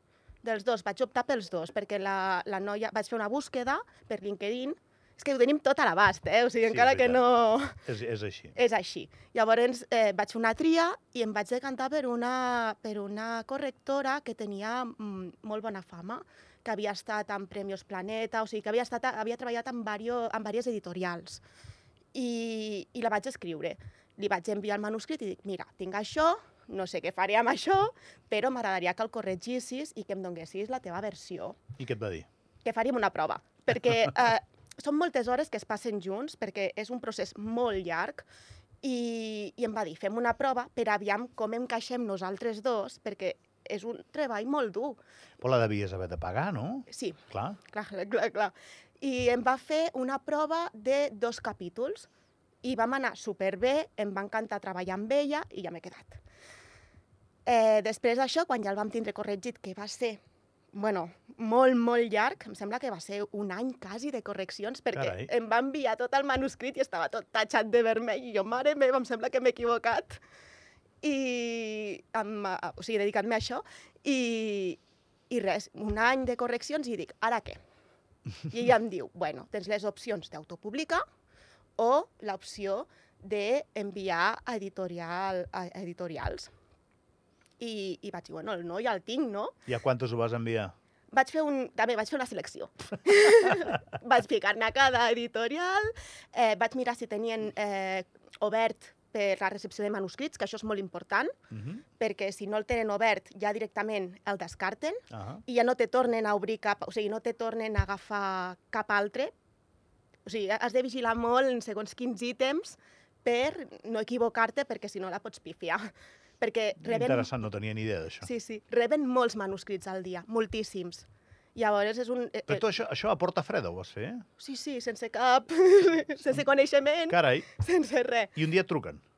Dels dos, vaig optar pels dos, perquè la, la noia... Vaig fer una búsqueda per LinkedIn. És que ho tenim tot a l'abast, eh? O Sí, sigui, sí, encara és que no... És, és així. És així. Llavors eh, vaig fer una tria i em vaig decantar per una, per una correctora que tenia mm, molt bona fama, que havia estat en Premios Planeta, o sigui, que havia, estat, a- havia treballat en, vario, en diverses editorials. I, I la vaig escriure. Li vaig enviar el manuscrit i dic, mira, tinc això, no sé què faré amb això, però m'agradaria que el corregissis i que em donguessis la teva versió I què et va dir? que faríem una prova, perquè eh, són moltes hores que es passen junts, perquè és un procés molt llarg, i, i em va dir, fem una prova per aviam com encaixem nosaltres dos, perquè és un treball molt dur. Però la devies haver de pagar, no? Sí, Clar. clar, clar, clar. I em va fer una prova de dos capítols, i vam anar superbé, em va encantar treballar amb ella, i ja m'he quedat. Eh, després d'això, quan ja el vam tindre corregit, que va ser bueno, molt, molt llarg, em sembla que va ser un any quasi de correccions, perquè Carai. em va enviar tot el manuscrit i estava tot tatxat de vermell, i jo, mare meva, em sembla que m'he equivocat. I, em, eh, o sigui, dedicant-me a això, i, i res, un any de correccions, i dic, ara què? I ella em diu, bueno, tens les opcions d'autopublicar o l'opció d'enviar a, editorial, a a editorials. I, I vaig dir, bueno, el no ja el tinc, no? I a quantos ho vas enviar? Vaig fer un, també vaig fer una selecció. vaig ficar-me a cada editorial, eh, vaig mirar si tenien eh, obert per la recepció de manuscrits, que això és molt important, Uh -huh. perquè si no el tenen obert ja directament el descarten, Ah, i ja no te tornen a obrir cap, o sigui, no te tornen a agafar cap altre. O sigui, has de vigilar molt en segons quins ítems per no equivocar-te, perquè si no la pots pifiar. Perquè reben, interessant, no tenia ni idea d'això. sí, sí, reben molts manuscrits al dia, moltíssims. Llavors és un... eh, Però eh, tu això, això a Porta Freda ho vas fer? eh? Sí, sí, sense cap, sense coneixement, Carai, sense res. i un dia et truquen.